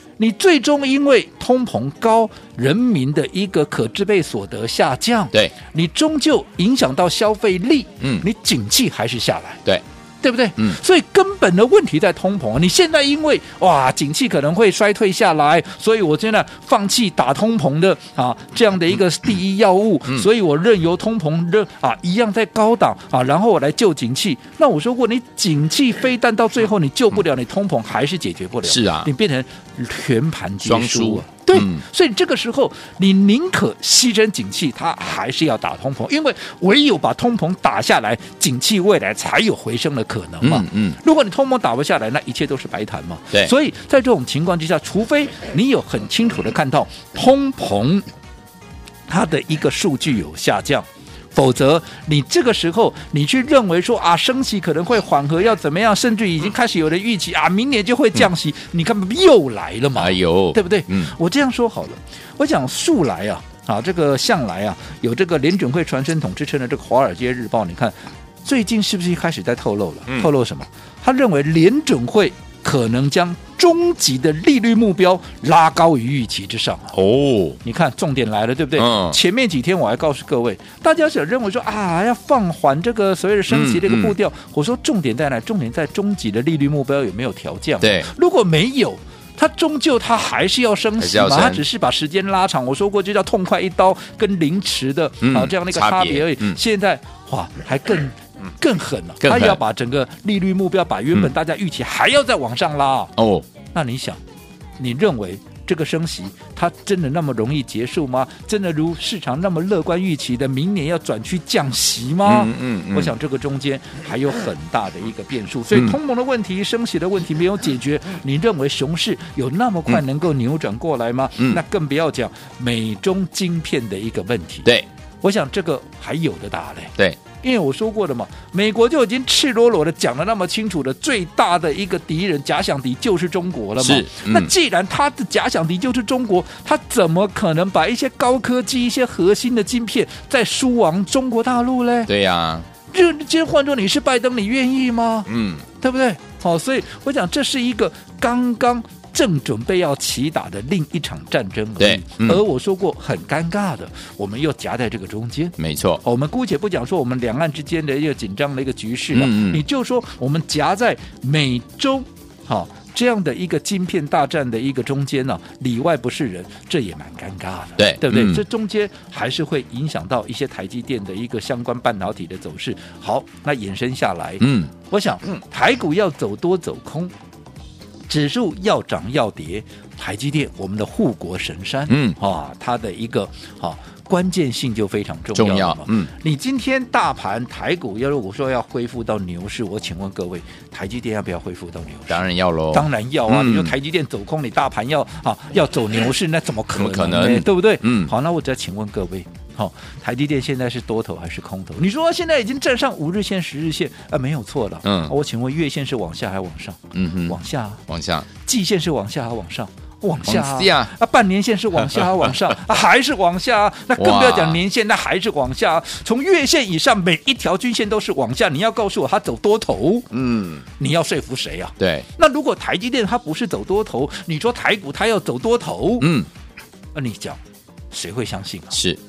你最终因为通膨高，人民的一个可支配所得下降，对，你终究影响到消费力，嗯你景气还是下来。对，对不对？嗯所以根本的问题在通膨。啊你现在因为哇，景气可能会衰退下来，所以我现在放弃打通膨的啊这样的一个第一要务，嗯所以我任由通膨任啊一样在高档啊，然后我来救景气。那我说过，你景气非但到最后你救不了，你通膨还是解决不了。嗯是啊你变成全盘皆双输输啊。对，嗯所以这个时候你宁可牺牲景气，它还是要打通膨，因为唯有把通膨打下来，景气未来才有回升的可能嘛。嗯嗯，如果你通膨打不下来，那一切都是白谈嘛。对所以在这种情况之下，除非你有很清楚的看到通膨它的一个数据有下降。否则，你这个时候你去认为说啊，升息可能会缓和，要怎么样，甚至已经开始有人预期啊，明年就会降息，嗯你看又来了嘛哎，呦，对不对？嗯，我这样说好了，我讲素来啊，啊，这个向来啊，有这个联准会传声筒之称的这个《华尔街日报》，你看最近是不是一开始在透露了？嗯透露什么？他认为联准会可能将终极的利率目标拉高于预期之上。哦，你看，重点来了，对不对？嗯前面几天我还告诉各位，大家想认为说啊，要放缓这个所谓的升息这个步嗯调。我说重点在哪？重点在终极的利率目标有没有调降？对如果没有。它终究它还是要升还是息要嘛，升它只是把时间拉长。我说过，这叫痛快一刀跟凌迟的、嗯啊这样的一个差差别别而已。嗯现在哇，还更更狠了、更它狠要把整个利率目标，把原本嗯大家预期还要再往上拉、哦。哦，那你想，你认为这个升息它真的那么容易结束吗？真的如市场那么乐观预期的，明年要转去降息吗？嗯嗯嗯啊我想这个中间还有很大的一个变数，所以嗯通膨的问题、升息的问题没有解决，你认为熊市有那么快能够扭转过来吗？嗯那更不要讲美中晶片的一个问题。，对我想这个还有的打嘞。对，因为我说过了嘛，美国就已经赤裸裸的讲的那么清楚了，最大的一个敌人假想敌就是中国了嘛。是嗯那既然他的假想敌就是中国，他怎么可能把一些高科技、一些核心的晶片再输往中国大陆嘞？对呀、这今天换做你是拜登，你愿意吗？嗯，对不对？好、所以我讲这是一个刚刚正准备要起打的另一场战争而已。对嗯而我说过很尴尬的，我们又夹在这个中间。没错，哦我们姑且不讲说我们两岸之间的一个紧张的一个局势了，嗯嗯你就说我们夹在美中好、这样的一个晶片大战的一个中间呢、里外不是人，这也蛮尴尬的，对对不对？嗯这中间还是会影响到一些台积电的一个相关半导体的走势。好，那延伸下来，嗯，我想台股要走多走空，指数要涨要跌，台积电我们的护国神山，嗯啊，它的一个啊关键性就非常重要重要了嘛嗯，你今天大盘台股要如果说要恢复到牛市，我请问各位，台积电要不要恢复到牛市？当然要喽，当然要啊！嗯你说台积电走空，你大盘要啊要走牛市，那怎么可能呢？哎怎么可能对不对？嗯好，那我再请问各位，好、台积电现在是多头还是空头？你说现在已经站上五日线、十日线，啊，没有错了。嗯啊我请问月线是往下还往上？嗯哼，往往下啊。往下，季线是往下还往上？往下啊往下啊，半年线是往下 还往上啊，还是往下啊？那更不要讲年线，那还是往下啊。从月线以上每一条均线都是往下，你要告诉我它走多头，嗯，你要说服谁啊？对，那如果台积电它不是走多头，你说台股它要走多头，嗯，那你讲谁会相信啊？是，